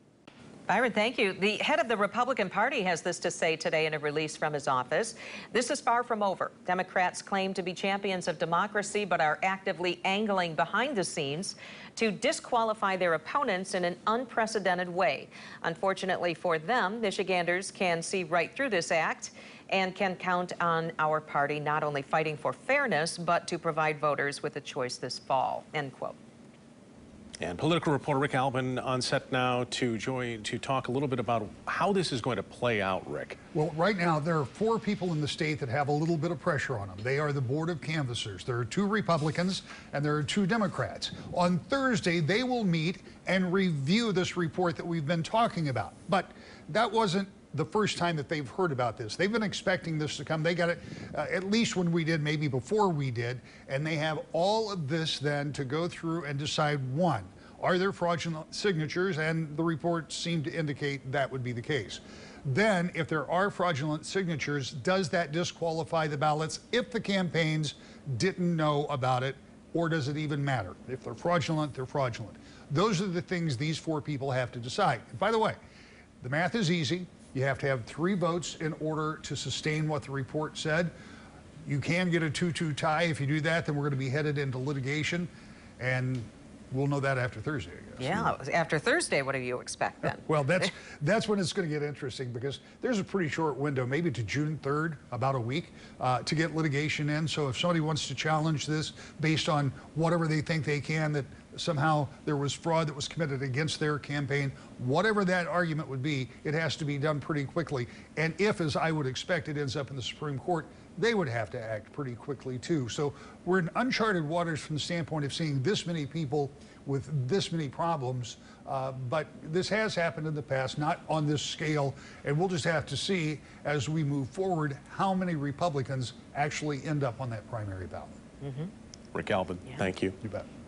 Byron, thank you. The head of the Republican Party has this to say today in a release from his office. This is far from over. Democrats claim to be champions of democracy, but are actively angling behind the scenes to disqualify their opponents in an unprecedented way. Unfortunately for them, Michiganders can see right through this act and can count on our party not only fighting for fairness, but to provide voters with a choice this fall, end quote. And political reporter Rick Albin on set now to join to talk a little bit about how this is going to play out, Rick. Well, right now there are four people in the state that have a little bit of pressure on them. They are the Board of Canvassers. There are two Republicans and there are two Democrats. On Thursday, they will meet and review this report that we've been talking about. But that wasn't the first time that they've heard about this. They've been expecting this to come. They got it uh, at least when we did, maybe before we did, and they have all of this then to go through and decide one, are there fraudulent signatures? And the report seemed to indicate that would be the case. Then, if there are fraudulent signatures, does that disqualify the ballots if the campaigns didn't know about it, or does it even matter? If they're fraudulent, they're fraudulent. Those are the things these four people have to decide. And by the way, the math is easy. You have to have three votes in order to sustain what the report said. You can get a 2-2 tie. If you do that, then we're going to be headed into litigation. And we'll know that after Thursday, I guess. Yeah, after Thursday, what do you expect then? well, that's that's when it's going to get interesting because there's a pretty short window, maybe to June 3rd, about a week, uh, to get litigation in. So if somebody wants to challenge this based on whatever they think they can, that somehow there was fraud that was committed against their campaign, whatever that argument would be, it has to be done pretty quickly. And if, as I would expect, it ends up in the Supreme Court, they would have to act pretty quickly too. So we're in uncharted waters from the standpoint of seeing this many people with this many problems. Uh, but this has happened in the past, not on this scale. And we'll just have to see as we move forward how many Republicans actually end up on that primary ballot. Rick Albin, thank you. You bet.